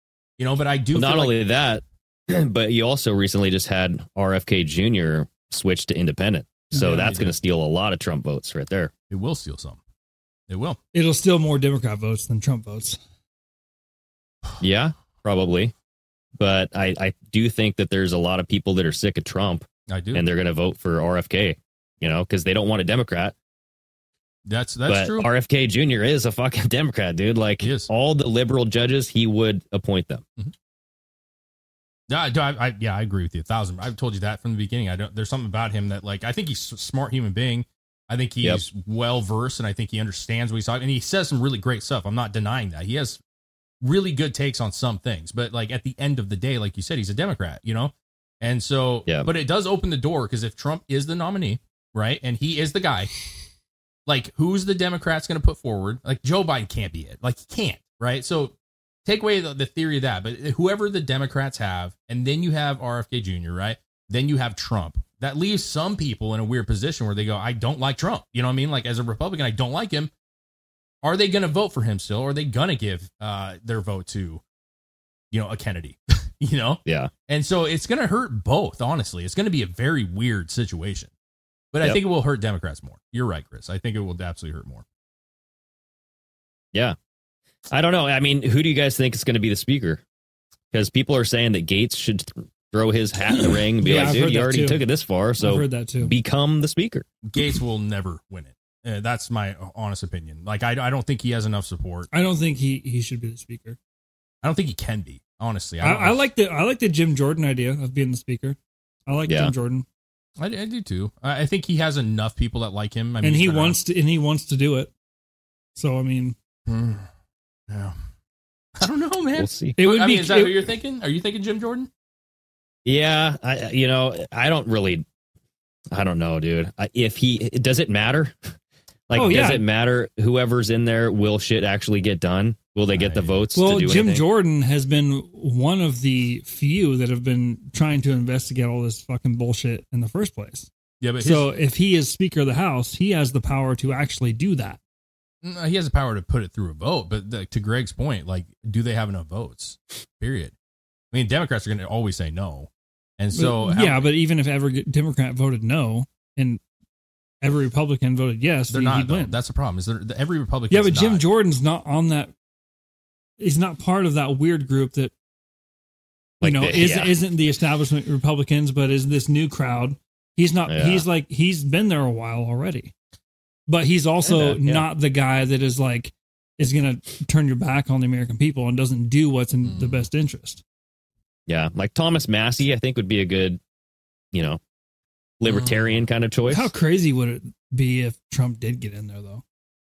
You know, but I do Well, feel not like- only that, but you also recently just had RFK Jr. switch to independent. So Yeah, that's he did. going to steal a lot of Trump votes right there. it will steal some. It will. It'll steal more Democrat votes than Trump votes. Yeah, probably. But I, I do think that there's a lot of people that are sick of Trump I do. and they're going to vote for RFK, you know, because they don't want a Democrat. that's that's but true. RFK Jr. is a fucking Democrat, dude. Like He is. all the liberal judges, he would appoint them. Yeah, I, do- I, I- yeah, I agree with you a thousand. I've told you that from the beginning. I don't. There's something about him that like I think he's a smart human being. I think he's Yep. well versed, and I think he understands what he's talking. And he says some really great stuff. I'm not denying that. He has really good takes on some things, but like at the end of the day, like you said, he's a Democrat. You know, and so Yeah. But it does open the door because if Trump is the nominee, right, and he is the guy, like who's the Democrats going to put forward? Like Joe Biden can't be it. Like he can't, right? So take away the, the theory of that, but whoever the Democrats have, and then you have RFK Jr., right? Then you have Trump. That leaves some people in a weird position where they go, I don't like Trump. You know what I mean? Like as a Republican, I don't like him. Are they going to vote for him still? Or are they going to give uh, their vote to, you know, a Kennedy? you know, Yeah. and so it's going to hurt both, honestly. It's going to be a very weird situation. But I Yep. think it will hurt Democrats more. You're right, Chris. I think it will absolutely hurt more. Yeah. I don't know. I mean, who do you guys think is going to be the speaker? Because people are saying that Gates should th- throw his hat in the ring and be Yeah, like, I've dude, heard you that already too. took it this far. I've So heard that too. become the speaker. Gates will never win it. Uh, that's my honest opinion. Like, I, I don't think he has enough support. I don't think he he should be the speaker. I don't think he can be, honestly. I, don't- I like the I like the Jim Jordan idea of being the speaker. I like Yeah. Jim Jordan, I, I do too. I, I think he has enough people that like him. I mean, and he he's been wants to and he wants to do it. So I mean, around- Hmm. Yeah. I don't know, man. We'll see. it would I be mean, is that it- who you're thinking? Are you thinking Jim Jordan? Yeah. I, you know, I don't really, I don't know, dude. I, if he, does it matter? Like, Oh, yeah. does it matter whoever's in there? Will shit actually get done? Will they get the votes? Well, to do Jim anything? Jordan has been one of the few that have been trying to investigate all this fucking bullshit in the first place. Yeah, but his, so if he is Speaker of the House, he has the power to actually do that. No, mm, he has the power to put it through a vote. But the, to Greg's point, like, do they have enough votes? Period. I mean, Democrats are going to always say no, and so But- yeah, but even if every Democrat voted no and every Republican voted yes, they're he- not. he'd though. win. That's the problem. Is there every Republican? yeah, but Jim not. Jordan's not on that. He's not part of that weird group that Like you know the- is, yeah. isn't the establishment Republicans, but is this new crowd. He's not. Yeah. He's like he's been there a while already, but he's also Kinda, yeah. not the guy that is like is going to turn your back on the American people and doesn't do what's in mm, the best interest. Yeah, like Thomas Massey, I think would be a good, you know, libertarian kind of choice. Uh, How crazy would it be if Trump did get in there though?